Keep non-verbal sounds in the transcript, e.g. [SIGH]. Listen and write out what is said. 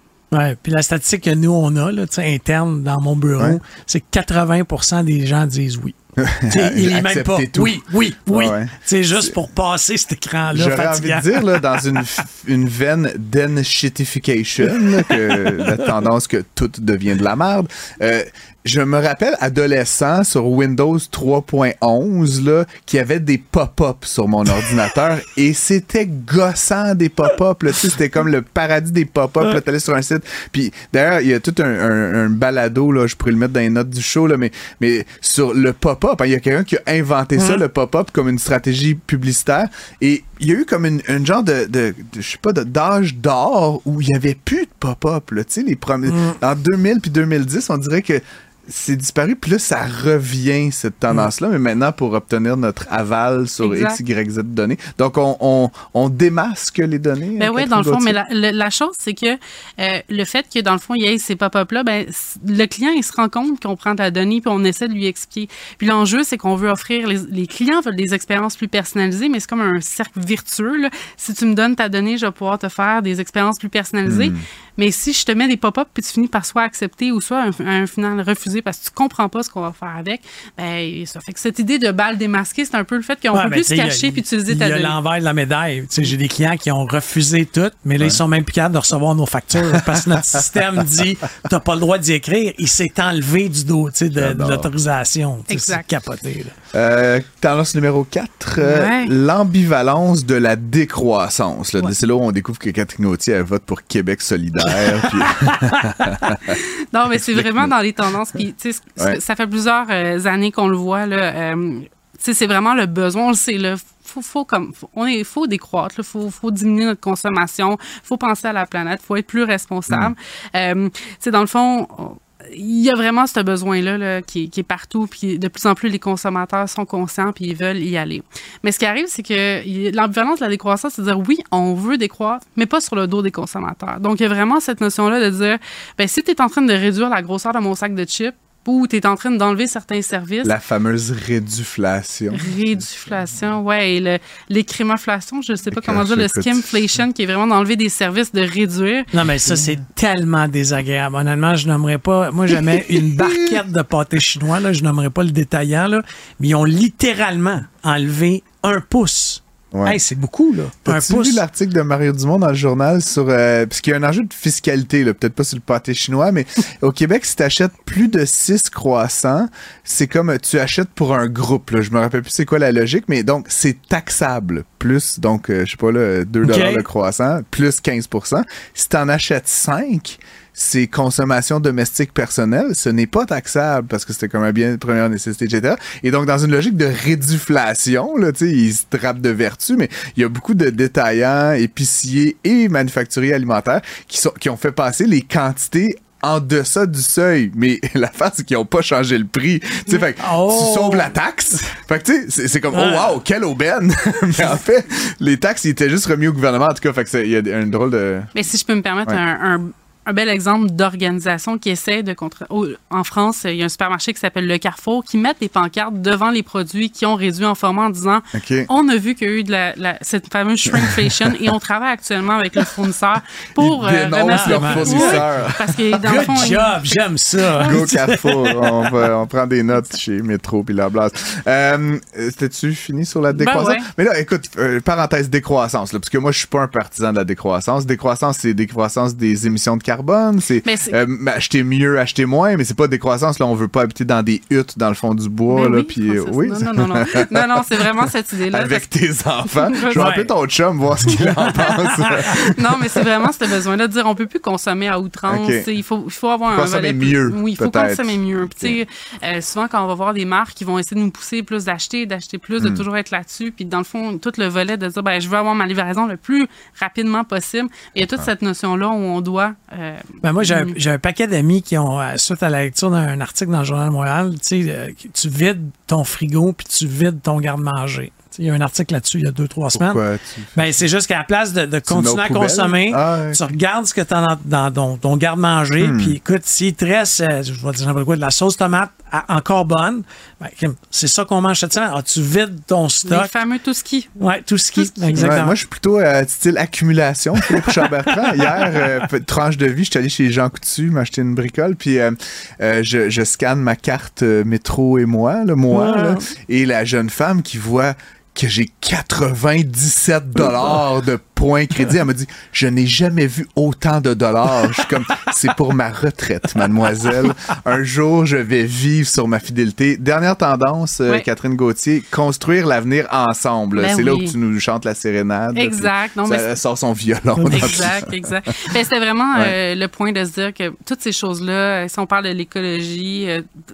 Ouais, puis la statistique que nous, on a, là, tu sais, interne dans mon bureau, Ouais. c'est que 80% des gens disent oui. [LAUGHS] Ils lisent même pas. Tout. Oui, oui, oui. Ouais. C'est juste pour passer cet écran-là J'aurais envie de dire, là, [LAUGHS] dans une, une veine d'enshitification, que la tendance que tout devient de la merde. euh, je me rappelle, adolescent, sur Windows 3.11, là, qu'il y avait des pop-up sur mon ordinateur [LAUGHS] et c'était gossant des pop-up. là. C'était comme le paradis des pop-up. là, T'allais sur un site. Puis d'ailleurs, il y a tout un, un- un balado, là, je pourrais le mettre dans les notes du show, là, mais, mais sur le pop-up, hein, il y a quelqu'un qui a inventé ça, le pop-up, comme une stratégie publicitaire. Et il y a eu comme une, une genre de, de, de- je sais pas, d'âge d'or où il y avait plus de pop-up. Tu sais, les premiers, en 2000 puis 2010, on dirait que c'est disparu, puis là, ça revient, cette tendance-là, mais maintenant, pour obtenir notre aval sur Exact. X, Y, Z données. Donc, on, on, on démasque les données. Ben oui, dans le fond, mais la, chose, c'est que euh, le fait que, dans le fond, il y ait ces pop-up-là, ben, le client, il se rend compte qu'on prend ta donnée puis on essaie de lui expliquer. Puis l'enjeu, c'est qu'on veut offrir, les, les clients veulent des expériences plus personnalisées, mais c'est comme un cercle vertueux. là. Si tu me donnes ta donnée, je vais pouvoir te faire des expériences plus personnalisées. Hmm. Mais si je te mets des pop-up puis tu finis par soit accepter ou soit un, un final refusé parce que tu comprends pas ce qu'on va faire avec, ben ça fait que cette idée de balle démasquée, c'est un peu le fait qu'on Ouais, peut plus se il cacher puis utiliser Il ta y a l'envers de la médaille. Tu sais, J'ai des clients qui ont refusé tout, mais là, ils sont même plus capables de recevoir nos factures [LAUGHS] parce que notre système dit t'as pas le droit d'y écrire. Il s'est enlevé du dos tu sais, de, l'autorisation. C'est capoté. là. Euh, tendance numéro 4, Ouais. l'ambivalence de la décroissance. C'est là où on découvre que Catherine Gauthier, elle vote pour Québec solidaire. Puis- [LAUGHS] Non, mais c'est vraiment dans les tendances. Puis, tu sais, c- Ouais. ça fait plusieurs euh, années qu'on le voit. Là, euh, c'est vraiment le besoin. On le sait. Là, faut, faut comme, faut, on est, faut décroître. Il faut, faut diminuer notre consommation. faut penser à la planète. faut être plus responsable. Euh, tu sais, dans le fond. Il y a vraiment ce besoin-là là, qui, est partout, puis de plus en plus les consommateurs sont conscients puis ils veulent y aller. Mais ce qui arrive, c'est que l'ambivalence de la décroissance, c'est de dire oui, on veut décroître, mais pas sur le dos des consommateurs. Donc il y a vraiment cette notion-là de dire, ben si tu en train de réduire la grosseur de mon sac de chips, où tu es en train d'enlever certains services. La fameuse réduflation. Réduflation, ouais. Et le- l'écrémaflation, je sais pas comment dire, le skimflation, qui est vraiment d'enlever des services, de réduire. Non, mais ça, c'est tellement désagréable. Honnêtement, je nommerais pas. Moi, j'aimais une [LAUGHS] barquette de pâté chinois, là. Je nommerais pas le détaillant, là. Mais ils ont littéralement enlevé un pouce. Ouais. Hey, c'est beaucoup, là. Pouce. vu l'article de Mario Dumont dans le journal sur. euh, parce qu'il y a un enjeu de fiscalité, là, peut-être pas sur le pâté chinois, mais [LAUGHS] au Québec, si tu achètes plus de 6 croissants, c'est comme euh, tu achètes pour un groupe. Là, je me rappelle plus c'est quoi la logique, mais donc c'est taxable. Plus, donc, euh, je sais pas, là, 2 Ok. le croissant, plus 15% Si tu en achètes 5, c'est consommation domestique personnelle, ce n'est pas taxable parce que c'était comme un bien de première nécessité, etc. Et donc, dans une logique de réduflation, là, tu sais, ils se drapent de vertu, mais il y a beaucoup de détaillants, épiciers et manufacturiers alimentaires qui, sont, qui ont fait passer les quantités en deçà du seuil. Mais [LAUGHS] l'affaire, c'est qu'ils n'ont pas changé le prix. Tu sais, fait que Oh! tu sauves la taxe. Fait que, tu sais, c'est- c'est comme, oh Ah. wow, quelle aubaine! [LAUGHS] mais en fait, les taxes, ils étaient juste remis au gouvernement. En tout cas, fait que c'est- il y a un drôle de... Mais si je peux me permettre Ouais. un, un- un bel exemple d'organisation qui essaie de contre. en France, il y a un supermarché qui s'appelle Le Carrefour qui met des pancartes devant les produits qui ont réduit en format en disant OK. on a vu qu'il y a eu de la, la- cette fameuse shrinkflation et on travaille actuellement avec le fournisseur pour Ils euh, dénoncent remettre- leurs Oui, fournisseurs. Oui, parce que dans le Good fond, ils- job, j'aime ça. Go Carrefour. on, va- on prend des notes chez Métro puis la blase. Euh, C'était-tu fini sur la décroissance? ouais. Mais là, écoute, euh, parenthèse décroissance, là, parce que moi, je suis pas un partisan de la décroissance. Décroissance, c'est décroissance des émissions de carbone. C'est euh, acheter mieux, acheter moins, mais c'est pas décroissance. Là, on veut pas habiter dans des huttes dans le fond du bois. Ben là, oui, puis, euh, Francis. oui, non, non, non, non, non, non, c'est vraiment cette idée-là. avec tes enfants. [LAUGHS] Je vais Ouais. appeler ton chum, voir ce qu'il en [LAUGHS] pense. Non, mais c'est vraiment ce besoin-là de dire on peut plus consommer à outrance. Il, faut, il faut avoir un Consommer volet mieux, Oui, il faut consommer mieux. Euh, souvent, quand on va voir des marques qui vont essayer de nous pousser plus d'acheter, d'acheter plus, Hmm. de toujours être là-dessus. Puis, dans le fond, tout le volet de dire ben, je veux avoir ma livraison le plus rapidement possible. Il y a toute cette notion-là où on doit. euh, Ben moi, j'ai un, j'ai un paquet d'amis qui ont, euh, suite à la lecture d'un article dans le Journal de Montréal, tu sais, euh, tu vides ton frigo puis tu vides ton garde-manger. Il y a un article là-dessus il y a deux, trois semaines. Pourquoi. Ben, c'est juste qu'à la place de, continuer à consommer, Ah, ouais. tu regardes ce que tu as dans, dans ton, ton garde-manger, Hmm. puis écoute, s'il te reste, euh, je vais dire quoi, de la sauce tomate à- encore bonne, ben, c'est ça qu'on mange cette semaine. Ah, tu vides ton les stock. fameux tout ski. Ouais, tout Exactement. Ouais, moi, je suis plutôt euh, style accumulation, Philippe Richard-Bertrand. [LAUGHS] Hier, euh, tranche de vie, je suis allé chez Jean Coutu m'acheter une bricole, puis euh, euh, je, je scanne ma carte euh, métro et moi, le moi, Ouais. là, et la jeune femme qui voit que j'ai 97 dollars de points crédit. Elle me dit, je n'ai jamais vu autant de dollars. Je suis comme, c'est pour ma retraite, mademoiselle. Un jour, je vais vivre sur ma fidélité. Dernière tendance, euh. Catherine Gauthier, construire l'avenir ensemble. Ben c'est là où tu nous chantes la sérénade. Exact. Non, ça- mais elle sort son violon. Exact, exact. Ben, c'était vraiment Ouais. euh, le point de se dire que toutes ces choses-là, si on parle de l'écologie, euh,